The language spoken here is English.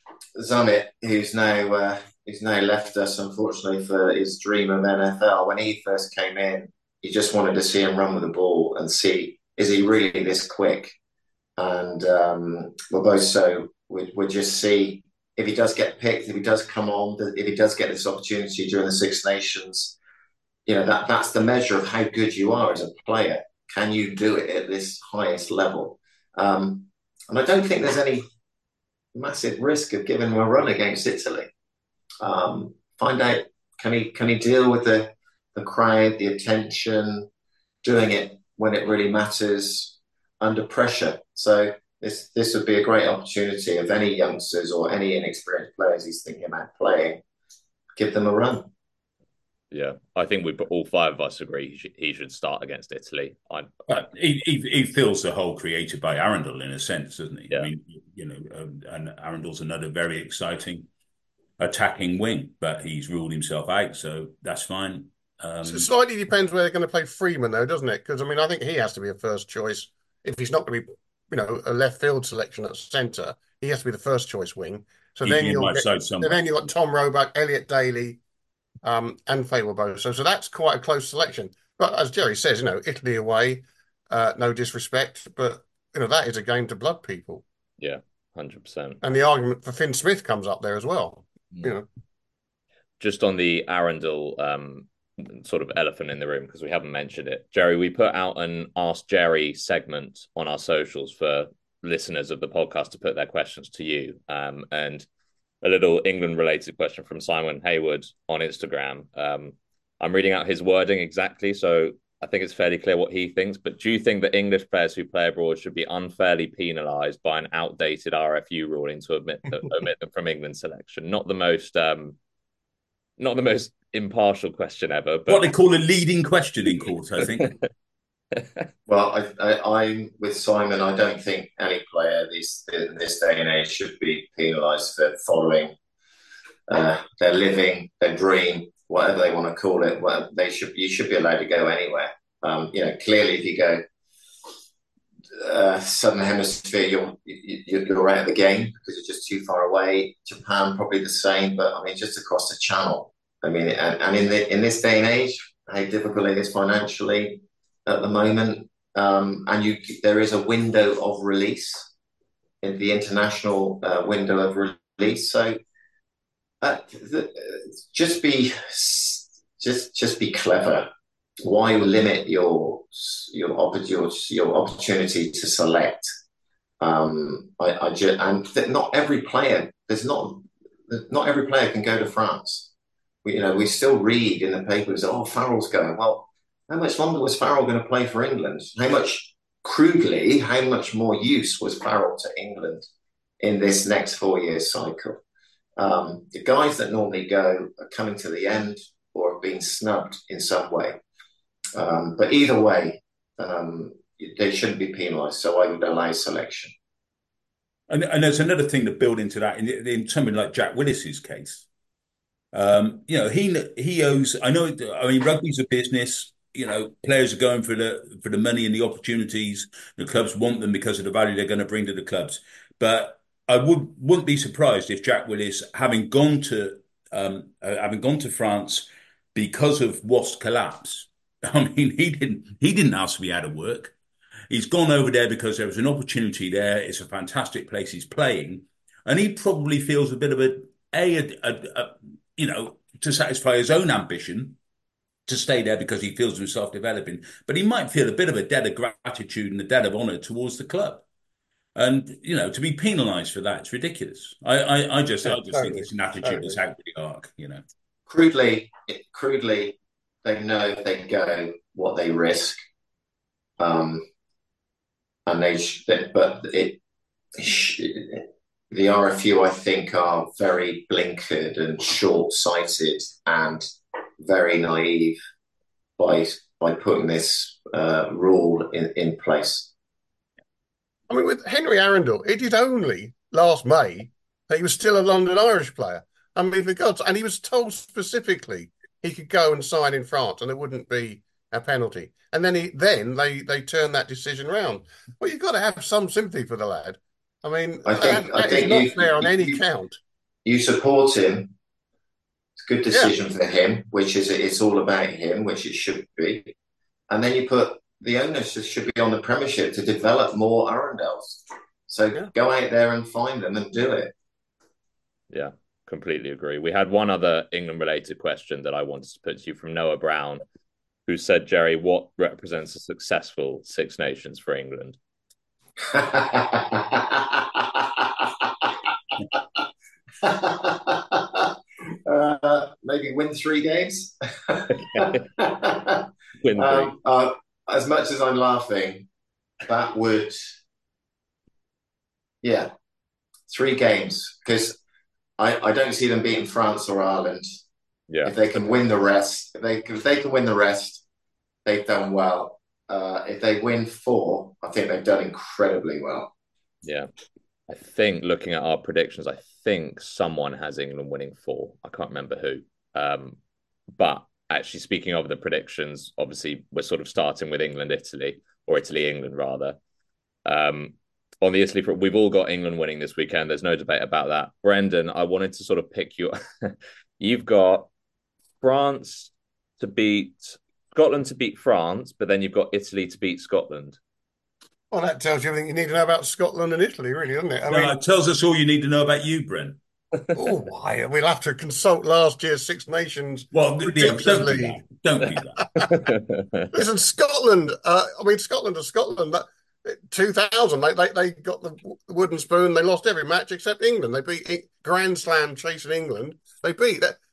Zammit, who's now uh, who's now left us, unfortunately, for his dream of NFL. When he first came in, you just wanted to see him run with the ball and see is he really this quick. And um, we're both so we we just see if he does get picked, if he does come on, if he does get this opportunity during the Six Nations, you know that that's the measure of how good you are as a player. Can you do it at this highest level? Um, and I don't think there's any massive risk of giving him a run against Italy. Um, find out can he can he deal with the the crowd, the attention, doing it when it really matters under pressure. So this this would be a great opportunity if any youngsters or any inexperienced players he's thinking about playing, give them a run. Yeah, I think we all five of us agree he should, he should start against Italy. I, but he, he, he feels the hole created by Arundel in a sense, doesn't he? Yeah. I mean, you know, um, and Arundel's another very exciting attacking wing, but he's ruled himself out, so that's fine. Um, so slightly depends where they're going to play Freeman, though, doesn't it? Because I mean, I think he has to be a first choice if he's not going to be you know, a left field selection at centre, he has to be the first choice wing. So then you'll get, so then you've got Tom Roebuck, Elliot Daly, um, and Faye So so that's quite a close selection. But as Jerry says, you know, Italy away, uh, no disrespect, but you know that is a game to blood people. Yeah, hundred percent. And the argument for Finn Smith comes up there as well. Mm. You know, just on the Arundel um, sort of elephant in the room because we haven't mentioned it. Jerry, we put out an Ask Jerry segment on our socials for listeners of the podcast to put their questions to you. Um, and a little England related question from Simon Hayward on Instagram. Um, I'm reading out his wording exactly, so I think it's fairly clear what he thinks. But do you think that English players who play abroad should be unfairly penalised by an outdated RFU ruling to omit, omit them from England selection? Not the most, um, not the most impartial question ever. But... What they call a leading question in court, I think. well, I, am with Simon. I don't think any player this this day and age should be penalised for following uh, their living, their dream, whatever they want to call it. Well, they should you should be allowed to go anywhere. Um, you know, clearly, if you go uh, southern hemisphere, you're you're out of the game because you're just too far away. Japan probably the same, but I mean, just across the channel. I mean, and, and in the in this day and age, how difficult it is financially at the moment, um, and you there is a window of release in the international uh, window of release. So uh, the, just be just just be clever. Why limit your your your, your opportunity to select? Um, I, I just, and not every player. There's not not every player can go to France. We, you know, we still read in the papers, "Oh, Farrell's going." Well, how much longer was Farrell going to play for England? How much, crudely, how much more use was Farrell to England in this next four year cycle? Um, the guys that normally go are coming to the end or have been snubbed in some way. Um, but either way, um, they shouldn't be penalised. So I would allow selection. And, and, there's another thing to build into that in, in something like Jack Willis's case. Um, you know, he he owes. I know. I mean, rugby's a business you know, players are going for the for the money and the opportunities. The clubs want them because of the value they're going to bring to the clubs. But I would wouldn't be surprised if Jack Willis, having gone to um, uh, having gone to France because of Wasp collapse. I mean, he didn't he didn't ask to be out of work. He's gone over there because there was an opportunity there. It's a fantastic place he's playing, and he probably feels a bit of a a, a, a, a you know to satisfy his own ambition to stay there because he feels himself developing, but he might feel a bit of a debt of gratitude and a debt of honour towards the club. And you know, to be penalised for that, it's ridiculous. I, I, I just, yeah, I just totally, think it's an attitude totally. that's out of the arc. You know, crudely, crudely, they know if they go what they risk, um, and they, but it, the RFU, I think, are very blinkered and short-sighted and very naive by by putting this uh, rule in, in place. I mean, with Henry Arundel, it is only last May that he was still a London Irish player. I mean, for God's and he was told specifically he could go and sign in France and it wouldn't be a penalty. And then he then they they turned that decision round. Well, you've got to have some sympathy for the lad. I mean, I think, that, I think not you, fair on any you, count. You support him good decision yeah. for him, which is it's all about him, which it should be. And then you put the onus should be on the Premiership to develop more Arundels. So yeah. go out there and find them and do it. Yeah, completely agree. We had one other England related question that I wanted to put to you from Noah Brown, who said, Jerry, what represents a successful Six Nations for England? uh, maybe win three games. win three. Um, uh, as much as I'm laughing, that would, yeah, three games because I, I don't see them beating France or Ireland. Yeah, if they can win the rest, if they if they can win the rest, they've done well. Uh, if they win four, I think they've done incredibly well. Yeah, I think looking at our predictions, I think someone has England winning four. I can't remember who. Um, but actually, speaking of the predictions, obviously we're sort of starting with England, Italy, or Italy, England rather. Um, on the Italy we've all got England winning this weekend. There's no debate about that. Brendan, I wanted to sort of pick you. You've got France to beat Scotland to beat France, but then you've got Italy to beat Scotland. Well, that tells you everything you need to know about Scotland and Italy, really, doesn't it? I no, mean, it tells us all you need to know about you, Brent. oh, why? We'll have to consult last year's Six Nations. Well, don't do that. Don't do that. Listen, Scotland. Uh, I mean, Scotland to Scotland. That, 2000, they, they, they got the wooden spoon. They lost every match except England. They beat Grand Slam chasing England. They beat that.